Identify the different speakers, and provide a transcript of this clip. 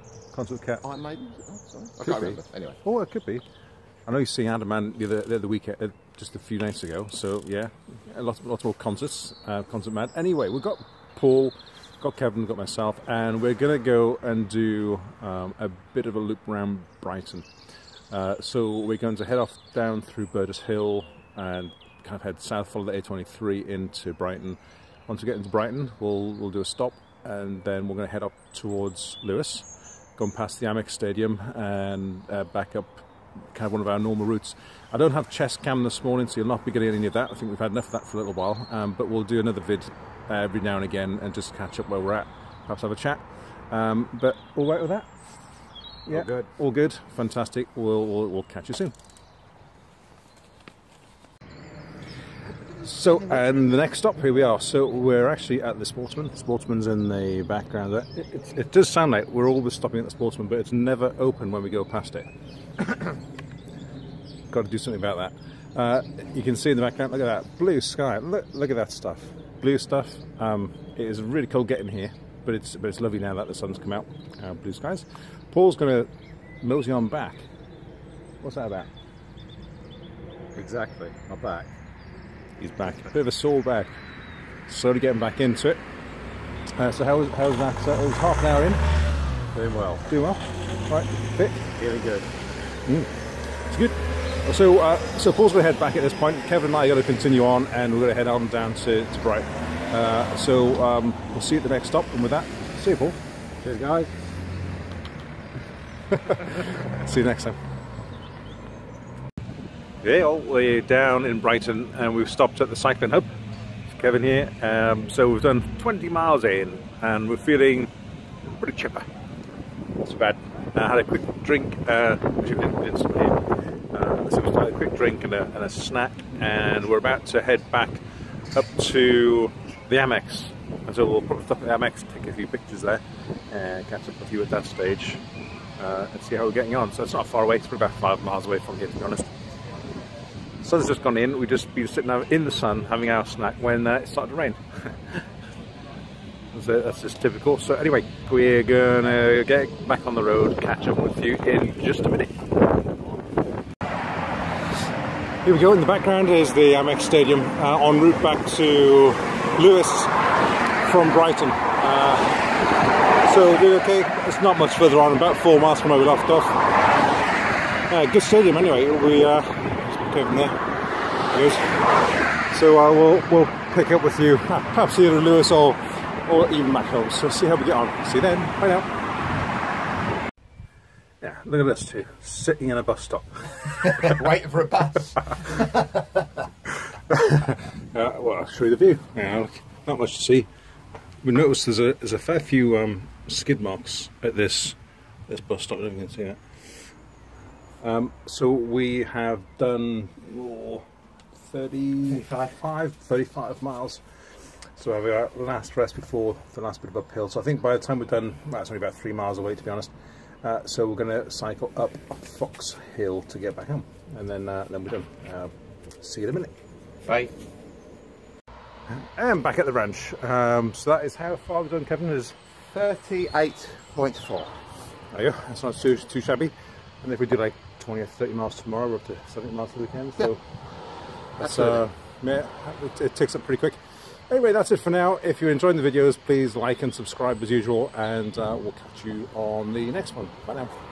Speaker 1: Concert with Cat?
Speaker 2: Iron Maiden? Oh, sorry. I
Speaker 1: Could
Speaker 2: can't
Speaker 1: be.
Speaker 2: remember. Anyway.
Speaker 1: Oh, it could be. I know you've seen Adam Ant the other, the other weekend, uh, just a few nights ago. So yeah, lots, lots more concerts, uh, concert mad. Anyway, we've got Paul, got Kevin, got myself, and we're gonna go and do um, a bit of a loop around Brighton. Uh, so we're going to head off down through Burgess Hill and kind of head south, follow the A23 into Brighton. Once we get into Brighton, we'll we'll do a stop, and then we're going to head up towards Lewes, going past the Amex Stadium, and uh, back up kind of one of our normal routes. I don't have chest cam this morning, so you'll not be getting any of that. I think we've had enough of that for a little while, um, but we'll do another vid every now and again and just catch up where we're at, perhaps have a chat. Um, but all right with that? Yeah, all
Speaker 2: good.
Speaker 1: All good. Fantastic. We'll, we'll, we'll catch you soon. So, and the next stop, here we are. So, we're actually at the Sportsman. The Sportsman's in the background there. It, it, it does sound like we're always stopping at the Sportsman, but it's never open when we go past it. Got to do something about that. Uh, you can see in the background, look at that blue sky. Look, look at that stuff. Blue stuff. Um, it is really cold getting here, but it's but it's lovely now that the sun's come out. Uh, blue skies. Paul's going to mosey on back. What's that about?
Speaker 2: Exactly. I'm back.
Speaker 1: He's back. A bit of a sore back. Slowly getting back into it. Uh, so how was, how was that? Uh, it was half an hour in.
Speaker 2: Doing well.
Speaker 1: Doing well. Right, fit.
Speaker 2: Feeling good.
Speaker 1: It's good. So, uh, so Paul's going to head back at this point. Kevin and I are going to continue on, and we're going to head on down to, to Brighton. Uh, so um, we'll see you at the next stop. And with that, see you, Paul.
Speaker 2: Cheers, guys.
Speaker 1: See you next time. Yeah, all the way down in Brighton, and we've stopped at the cycling hub. Kevin here. Um, so we've done 20 miles in, and we're feeling pretty chipper. Not so bad. I had a quick drink, uh, which we didn't. Uh, so we had a quick drink and a, and a snack, and we're about to head back up to the Amex. And so we'll probably stop at the Amex, take a few pictures there, and catch up with you at that stage, uh, and see how we're getting on. So it's not far away, it's probably about five miles away from here, to be honest. Sun's just gone in, we've just been sitting in the sun having our snack when uh, it started to rain. so that's just typical. So anyway, we're gonna get back on the road, catch up with you in just a minute. Here we go, in the background is the Amex Stadium, uh, en route back to Lewes from Brighton. Uh, so we're okay, it's not much further on, about four miles from where we left off. Uh, good stadium anyway, we uh, Kevin there. There he. So uh, we'll we'll pick up with you uh, perhaps either in Lewes or or even back home. So see how we get on. See you then. Bye now. Yeah, look at this two sitting in a bus stop.
Speaker 2: Waiting for a bus.
Speaker 1: Uh, well, I'll show you the view. Yeah, look, not much to see. We noticed there's a there's a fair few um, skid marks at this this bus stop. I don't know if you can see that. Um, so we have done oh, 30, 35, 35 miles. So we have our last rest before the last bit of uphill. So I think by the time we're done, it's only about three miles away to be honest. Uh, so we're going to cycle up Fox Hill to get back home, and then uh, then we're done. Uh, see you in a minute.
Speaker 2: Bye.
Speaker 1: And back at the ranch. Um, so that is how far we've done, Kevin. Is
Speaker 2: 38.4.
Speaker 1: there you go. That's not too too shabby. And if we do like 20 or 30 miles tomorrow, we're up to 70 miles for the weekend. So that's uh, yeah, it, it takes up pretty quick. Anyway, that's it for now. If you're enjoying the videos, please like and subscribe as usual, and uh, we'll catch you on the next one. Bye now.